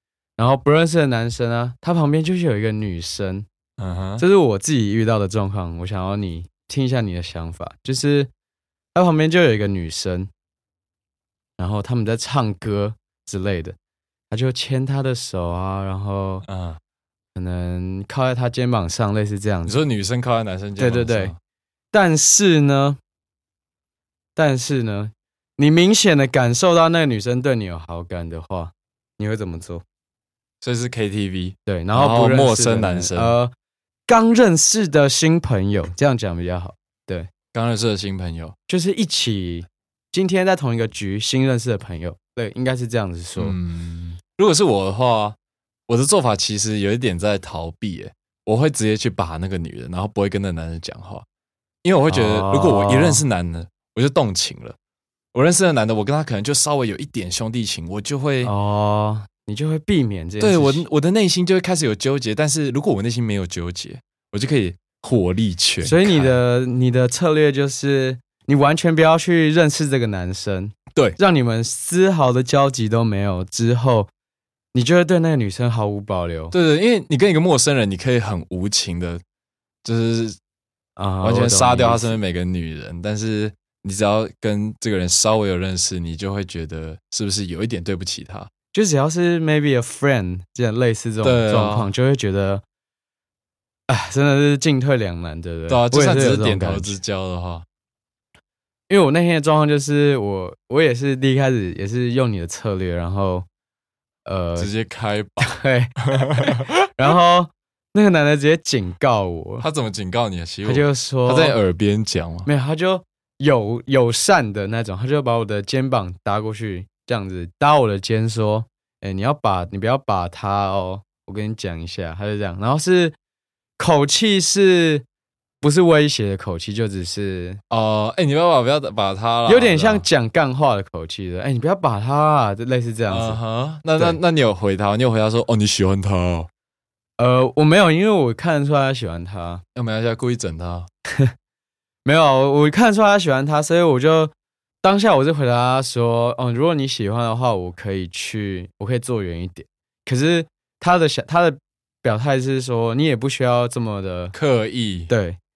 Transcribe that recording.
然后不认识的男生啊，他旁边就是有一个女生，嗯哼，这是我自己遇到的状况，我想要你听一下你的想法，就是他旁边就有一个女生，然后他们在唱歌之类的，他就牵她的手啊，然后嗯，可能靠在她肩膀上，类似这样你子。说女生靠在男生对肩膀对对上但是呢，但是呢，你明显的感受到那个女生对你有好感的话，你会怎么做？所以是 KTV，对，然然后后不认识的陌生男生呃，刚认识的新朋友，这样讲比较好。刚认识的新朋友，就是一起今天在同一个局新认识的朋友，对，应该是这样子说。嗯，如果是我的话，我的做法其实有一点在逃避，诶，我会直接去把那个女人，然后不会跟那男人讲话，因为我会觉得哦，如果我一认识男的，我就动情了。我认识的男的，我跟他可能就稍微有一点兄弟情，我就会哦，你就会避免这件对事我情我的内心就会开始有纠结。但是如果我内心没有纠结，我就可以火力全开。所以你的你的策略就是你完全不要去认识这个男生，对让你们丝毫的交集都没有，之后你就会对那个女生毫无保留。对对，因为你跟一个陌生人，你可以很无情的，就是啊完全杀掉他身生。边每个女人，但是你只要跟这个人稍微有认识，你就会觉得是不是有一点对不起他？就只要是 maybe a friend 这样类似这对种啊状况，就会觉得，哎，真的是进退两难，对不对？对啊，就我也算只有这是种点感头觉之交的话，因为我那天的状况就是我我也是第一开始也是用你的策略，然后呃直接开 吧。 对，然后那个男的直接警告我，他怎么警告你啊？其实他我就说他在耳边讲嘛，没有，他就友友善的那种，他就把我的肩膀搭过去，这样子搭我的肩说：“哎、你要把你不要把他哦，我跟你讲一下。”他就这样，然后是口气是不是威胁的口气，就只是哦，哎，你不要把不要把他啊啦有点像这讲干话的口气的，哎、你不要把他、啊，就类似这样样子。嗯哼，那那对那你有回他？你有回他说哦你喜欢他哦？呃，我没有，因为我看得出来他喜欢他，要没关系，故意整他。没有，我我看得出来他喜欢他，所以我就当下我就回答他说，嗯，如果你喜欢的话，我可以去，我可以坐远一点。可是他的想他的表态是说，你也不需要这么的刻意，对。